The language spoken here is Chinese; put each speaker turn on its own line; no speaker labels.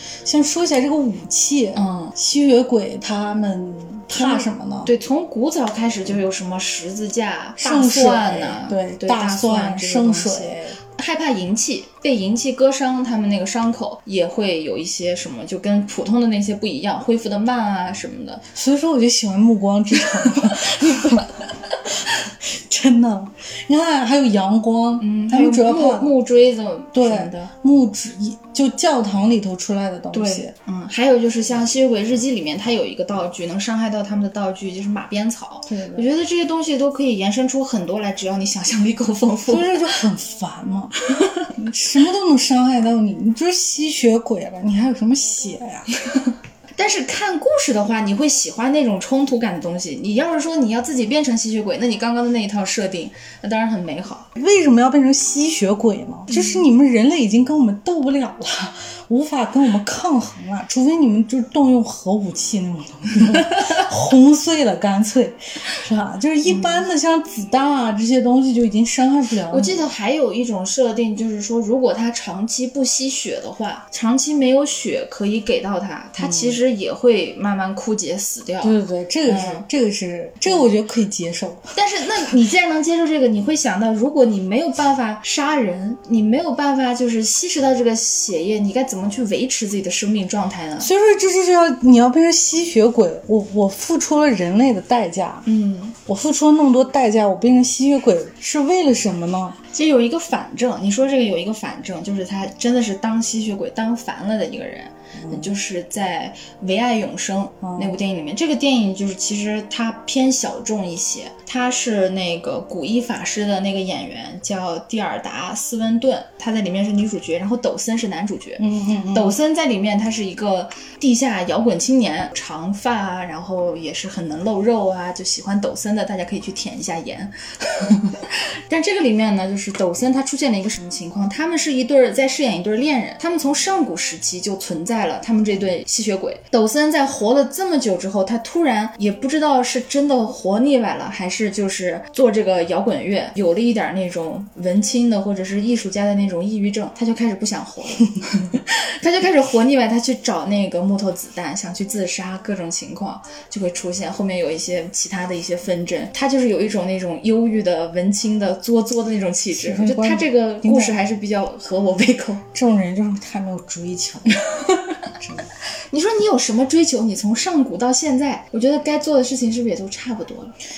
像说起来这个武器，
嗯，
吸血鬼他们怕什么呢？
对，从古早开始就有什么十字架、大
圣水
蒜呐、
对
对
大
蒜
蒜、
这个东
圣
西
水，
害怕银器，被银器割伤，他们那个伤口也会有一些什么，就跟普通的那些不一样，恢复的慢啊什么的。
所以说我就喜欢《暮光之城》 真的。你看，还有阳光，
嗯，
他
还有
们主要
木
靠
木锥子
对
什么的。
木质，就教堂里头出来的东西
对。，嗯，还有就是像《吸血鬼日记》里面，它有一个道具能伤害到他们的道具就是马鞭草。
对
我觉得这些东西都可以延伸出很多来，只要你想象力够
所
丰富
以。这就很烦嘛， 什么都能伤害到你，你就是吸血鬼了，你还有什么血呀、
但是看故事的话，你会喜欢那种冲突感的东西。你要是说你要自己变成吸血鬼，那你刚刚的那一套设定，那当然很美好。
为什么要变成吸血鬼呢？就是你们人类已经跟我们斗不了了，无法跟我们抗衡了，除非你们就动用核武器那种东西， 轰碎了干脆，是吧？就是一般的像子弹啊这些东西就已经伤害不了你。
我记得还有一种设定，就是说，如果他长期不吸血的话，长期没有血可以给到他，他其实也会慢慢枯竭死
嗯
掉。
对对对，这个是、
嗯
这个是这个我觉得可以接受。
但是，那你既然能接受这个，你会想到，如果你没有办法杀人，你没有办法就是吸食到这个血液，你该怎么去维持自己的生命状态呢？
所以说这就是要你要变成吸血鬼，我我付出了人类的代价，
嗯，
我付出了那么多代价，我变成吸血鬼是为了什么呢？
其实有一个反证，你说这个有一个反证，就是他真的是当吸血鬼当烦了的一个人，就是在《唯爱永生》那部电影里面，这个电影就是其实它偏小众一些，他是那个古一法师的那个演员叫蒂尔达·斯温顿，她在里面是女主角，然后抖森是男主角，
嗯嗯嗯，
抖森在里面，他是一个地下摇滚青年，长发啊，然后也是很能露肉啊，就喜欢抖森的，大家可以去舔一下颜。 但这个里面呢，就是抖森他出现了一个什么情况？他们是一对儿在饰演一对儿恋人，他们从上古时期就存在了，他们这对吸血鬼。抖森在活了这么久之后，他突然也不知道是真的活腻歪了，还是就是做这个摇滚乐有了一点那种文青的或者是艺术家的那种抑郁症，他就开始不想活了。 他就开始活腻歪，他去找那个木头子弹，想去自杀，各种情况就会出现。后面有一些其他的一些纷争，他就是有一种那种忧郁的文青的作作的那种气质。
喜欢
我觉得他
关
这个故事还是比较合我胃口。
这种人就是太没有追求了，真的。
你说你有什么追求？你从上古到现在，我觉得该做的事情是不是也都差不多了？